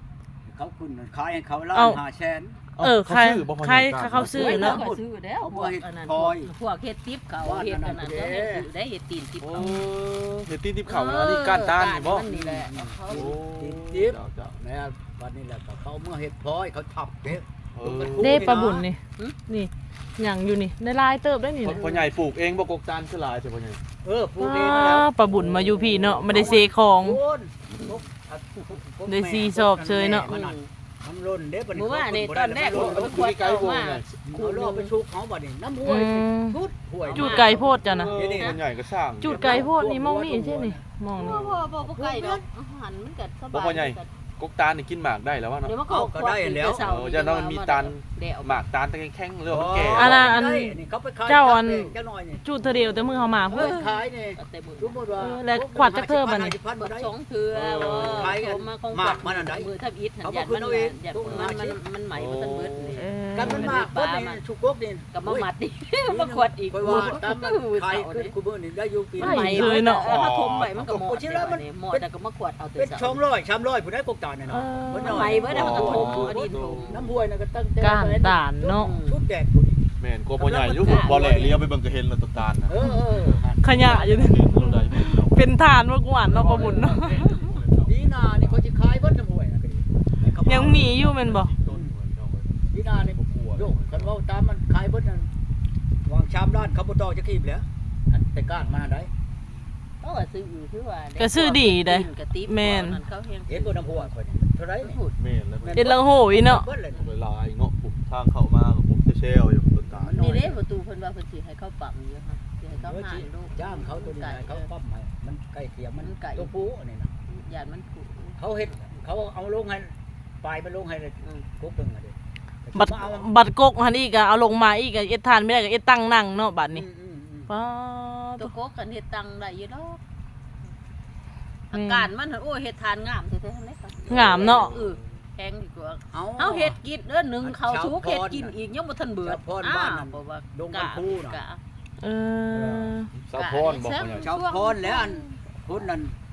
เขาขึ้นขายให้เขาล้าเอา นหาแสน เออใครซื้บ่พ่อใครญ่กล้เขาซื้อเฮ้ยเนาะเขาก็ซื้อแล้วพวกอันนั้นพวกพวกเฮ็ดติ๊บเขาเฮ็ดอันนั้นก็เฮ็ดซื้อได้เฮ็ดตีนติ๊บโอ้เขาเฮ็ดตีนติบเข่าอันนี้ก้านตานนี่บ่มันนี่แหละเขาโอ้ตีนติบ เจ้าเจ้าแม่วันนี้แหละก็เขาเมื่อเฮ็ดพลอยเขาทับเด้เออ เด้ปลาบุญนี่นี่ หยังอยู่นี่ในลายเติบได้นี่พ่อนะพ่อใหญ่ปลูกเองบ่กกตาลคือหลายใช่พ่อใหญ่เออปลูกเองอ้าแล้วปลาบุญมาอยู่พี่เนาะไม่ได้เซของโอนพวกอะพวกได้สี่ศพเชยเนาะมันมันล่นเด้บัดเมื่อวานนี่เขาตอนแรกบ่ผมได้ก็ขวดเอามาเอาล่อไปชุกเขาบัดนี้น้ำห้วยอืม ชุดห้วยจูดไก่โพดจ้ะนะเออพ่อใหญ่ก็สร้าง จูดไก่โพดนี่มองนี่ใช่นี่มองพ่นี่อพ่อพ่อบ่ไก่ดอกอาหารมันก็สบ่บายพ่อใหญ่ก กตาลนี่กินหมากได้แล้วว่าเนาะ เดี๋ยวมันก็ขวดอีกแต่เช้าเออจะต้องมีตัน เดี๋ยวหมากตาลตะแข็งๆเรื่องมันแก่อันน่ะอันได้เขาไปขยเจ้าอัน เจ้าหน่อยนี่จูดเธอเดียวแต่มือเขามาเอเพื่ออขายนี่เอาแต่มือรู้หมดว่าเออแล้วขวัดจักเทอบัดนี้พันบ่ได้ สองเทื่อบ่ขายกันผมมาคงหมากมันอันใดมือทับอิฐหันเขายับอกนมันเอาเอง ยันมันมันมันไหมมันตันเบิดนี่เออ กันมันมากคนนี่ชุกกกนี่ก็มามัดดิมาขวดอีกคอยว่าตามมันขายขึ้นกูเบิ่นี่ได้อยู่ปีมันไหมเคยเนาะถ้าทมไปมันก็หมดหมดแต่ก็มาขวดเอาแต่เป็นเช้าช่องร้อยชามร้อยผู้ได้กกตาเนี่ยเอเนาะอมันไหมเบิดแล้วมันก็ทมอดีตทมน้ำห้วยน่ะก็ตั้งแต่ก้านด่านเนาะชุดแดดพุ่นแม่นกลัวพ่อใหญ่อยู่บ่แหล่เลี้ยวไปเบิ่งก็เห็นแล้วตกตาลนะเออเออขยะอยู่นี่เห็นบ่ได้แม่นเนาะเป็นฐานมากกว่าเนาะปลาบุญเนาะดีนานี่เขาจะขายเบิดน้ำห้วยน่ะก็ดีให้เขายังมีอยู่แม่นบ่ดีนานี่ โยกคันว่าตามมันขายเบิดนั่นวางชามด้านเขาบ่ตอกจะคีบแล้วอันแต่ก้านมาได้ก็ว่าซื้ออยู่คือว่าก็ซื้อดีเด้กระติบแม่นเขาเฮงเห็นบ่น้ำห้วยคนเท่าไหร่นี่พูดแม่นแล้วเอ็ดลังโหยเนาะเบิดเลยเวลาเนาะปุ๊บทางเข้ามาก็ปุ๊บจะเชลอยู่ต้นตาลนี่เด้ประตูเพิ่นว่าเพิ่นสิให้เขาปรับอยู่ค่ะสิให้เขาเออหาสิลูกจ้างเขาตัวนี้ให้เขาปั๊มให้มันใกล้เคียงมันมันไก่ตัวผู้นี่นะยานมันผูกเขาเฮ็ดเขาเอาลงให้ปลายมันลงให้เลยอืม กุ๊กหนึงอะเด้ บัดมาเอาบัดกกหันอีกอะเอาลงมาอีกอะเอ็ดทานไม่ได้ก็เอ็ดตั้งนั่งเนาะบัดนี้อืมอืมอืมป้าตัวโกกันเฮ็ดตังได้อยู่ดอกอือามกาศมันโอ้เฮ็ดทานงามแท้ๆเลยค่ะงามเนาะเออแพงดีกว่าเอาเฮาเฮ็ดกินเด้อหนึ่งเขาสุกเฮ็ดกินอีกยังบ่ทันเบิดชาวพรบ้านนั่นอ้วบ่ว่าดงกันคู่น่ะกะ เออสาวพรบอกพ่อใหญ่ชาวพรแล้วอันพุ่นนั่น